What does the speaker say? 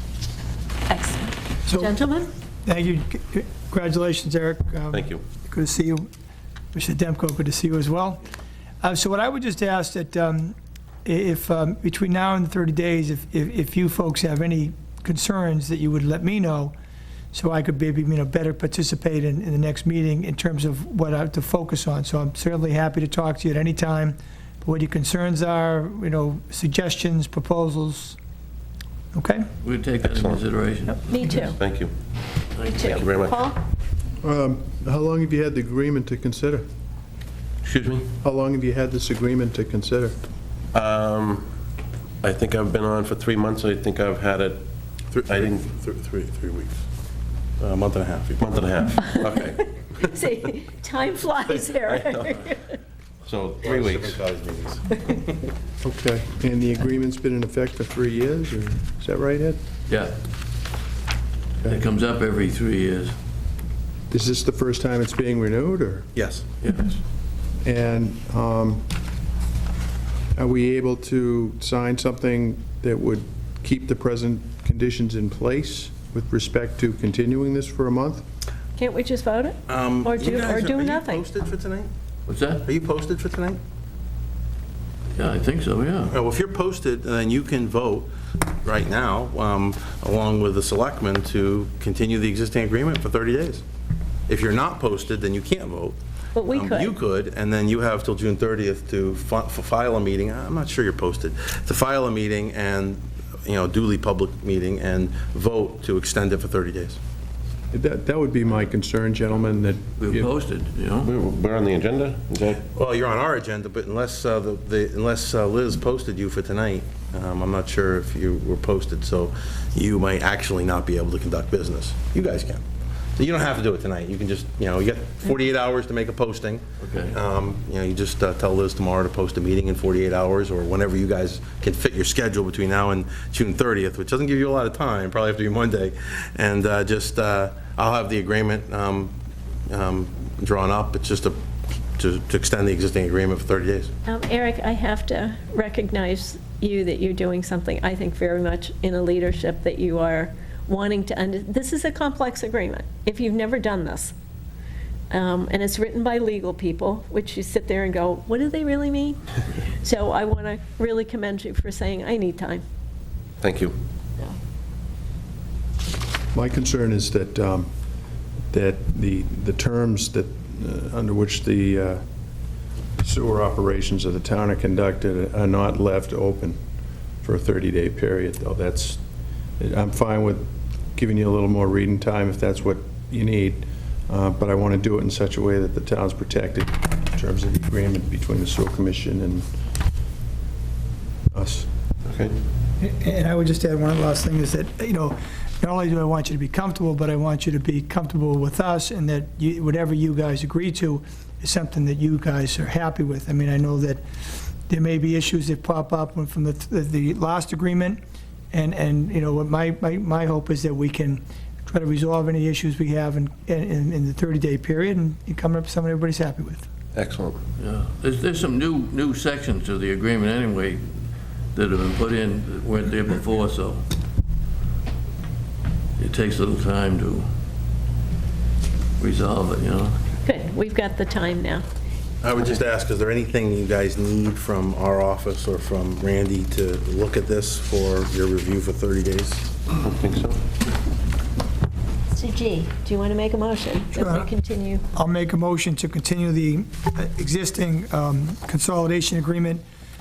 Excellent. So- Gentlemen, Thank you. Congratulations, Eric. Um, Thank you. Good to see you. Mr. Demko, good to see you as well. Uh, So what I would just ask that um, i- if, um, between now and 30 days, if, if if you folks have any concerns, that you would let me know, so I could maybe, you know, better participate in, in the next meeting in terms of what I have to focus on. So I'm certainly happy to talk to you at any time, what your concerns are, you know, suggestions, proposals. Okay? We'd take that into Excellent. consideration. me too, Thank you. me too. you very much. Paul? Um, How long have you had the agreement to consider? Excuse me? How long have you had this agreement to consider? Um, I think I've been on for three months, I think I've had it, I didn't, Three, three, three weeks. A month and a half. month and a half. Okay, See, time flies, Eric. so three weeks. Okay, and the agreement's been in effect for three years, or, is that right, Ed? Yeah. It comes up every three years. Is this the first time it's being renewed, or? Yes. Yes. And um, are we able to sign something that would keep the present conditions in place with respect to continuing this for a month? Can't we just vote it? Or do, or do Are Um, you nothing? posted for tonight? What's that? Are you posted for tonight? Oh, Yeah, I think so, yeah. Well, if you're posted, then you can vote right now, um, along with the selectmen, to continue the existing agreement for 30 days. If you're not posted, then you can't vote. But we Um, could. You could, and then you have till June 30th to fi- f- file a meeting, I'm not sure you're posted, to file a meeting and, you know, duly public meeting and vote to extend it for 30 days. That that would be my concern, gentlemen, that... We've posted, you know? We're- We're on the agenda? Is that, Well, you're on our agenda, but unless, uh, the- the- unless uh, Liz posted you for tonight, um, I'm not sure if you were posted, so you might actually not be able to conduct business. You guys can. So You don't have to do it tonight, you can just, you know, you got 48 hours to make a posting. Okay. Um, You know, you just uh, tell Liz tomorrow to post a meeting in 48 hours, or whenever you guys can fit your schedule between now and June 30th, which doesn't give you a lot of time, probably have to be Monday, and uh, just, uh, I'll have the agreement um, um, drawn up, it's just a to to extend the existing agreement for 30 days. Um, Eric, I have to recognize you that you're doing something, I think, very much in a leadership that you are wanting to, under- this is a complex agreement, if you've never done this. Um, And it's written by legal people, which you sit there and go, what do they really mean? So I want to really commend you for saying, I need time. thank you. My concern is that, um, that the, the terms that, uh, under which the uh, sewer operations of the town are conducted are not left open for a 30-day period, though. That's, I'm fine with giving you a little more reading time if that's what you need, uh, but I want to do it in such a way that the town's protected in terms of the agreement between the sewer commission and us. Okay, And I would just add one last thing is that, you know, not only do I want you to be comfortable, but I want you to be comfortable with us and that you- whatever you guys agree to is something that you guys are happy with. I mean, I know that there may be issues that pop up from the, the last agreement. And, and, you know, what my, my, my hope is that we can try to resolve any issues we have in, in, in the 30-day period and come up with something everybody's happy with. excellent. Yeah. There's, there's some new, new sections to the agreement anyway that have been put in that weren't there before, so it takes a little time to resolve it, you know? Good, we've got the time now. I would just ask, is there anything you guys need from our office or from Randy to look at this for your review for 30 days? I don't think so. So G, do you want to make a motion that Sure. we continue? I'll make a motion to continue the uh, existing um, consolidation agreement